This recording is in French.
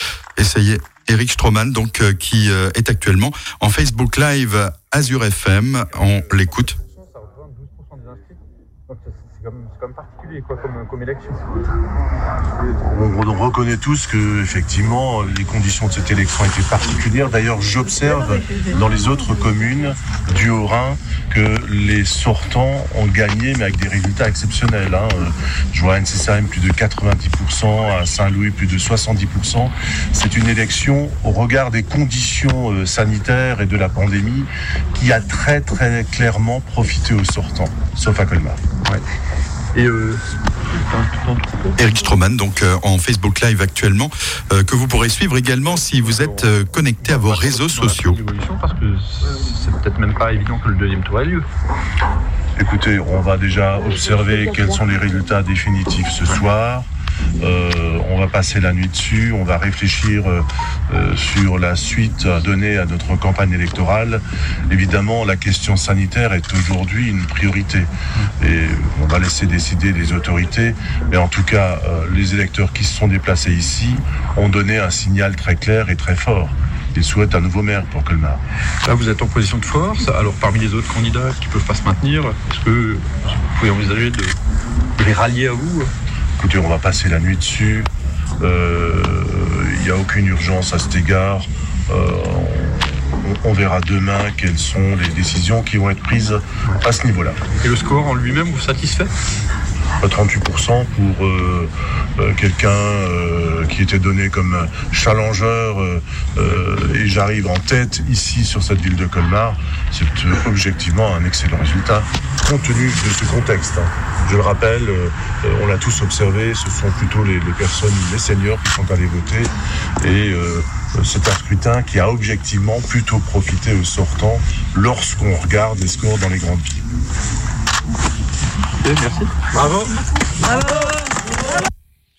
essayer. Eric Stroman, donc, qui est actuellement en Facebook Live Azure FM. On l'écoute particulier quoi, comme, comme élection. On, reconnaît tous que effectivement les conditions de cette élection étaient particulières. D'ailleurs, j'observe dans les autres communes du Haut-Rhin que les sortants ont gagné, mais avec des résultats exceptionnels. Hein. Je vois à NCCRM plus de 90%, à Saint-Louis plus de 70%. C'est une élection au regard des conditions euh, sanitaires et de la pandémie qui a très très clairement profité aux sortants, sauf à Colmar. Ouais. Et euh, Eric Stroman, donc euh, en Facebook Live actuellement, euh, que vous pourrez suivre également si vous êtes connecté à vos réseaux sociaux. Parce que c'est évident que le deuxième tour lieu. Écoutez, on va déjà observer quels sont les résultats définitifs ce soir. Euh, on va passer la nuit dessus, on va réfléchir euh, euh, sur la suite à donner à notre campagne électorale. Évidemment, la question sanitaire est aujourd'hui une priorité et on va laisser décider les autorités. Mais en tout cas, les électeurs qui se sont déplacés ici ont donné un signal très clair et très fort. Ils souhaitent un nouveau maire pour Colmar. Là, vous êtes en position de force. Alors, parmi les autres candidats qui ne peuvent pas se maintenir, est-ce que vous pouvez envisager de les rallier à vous Écoutez, on va passer la nuit dessus. Il euh, n'y a aucune urgence à cet égard. Euh, on, verra demain quelles sont les décisions qui vont être prises à ce niveau-là. Et le score en lui-même vous satisfait? 38% pour euh, quelqu'un qui était donné comme challenger et j'arrive en tête ici sur cette ville de Colmar, c'est objectivement un excellent résultat compte tenu de ce contexte. Hein. Je le rappelle, euh, on l'a tous observé, ce sont plutôt les, personnes, les seniors qui sont allés voter. Et euh, c'est un scrutin qui a objectivement plutôt profité aux sortants lorsqu'on regarde les scores dans les grandes villes. merci. Bravo. Bravo.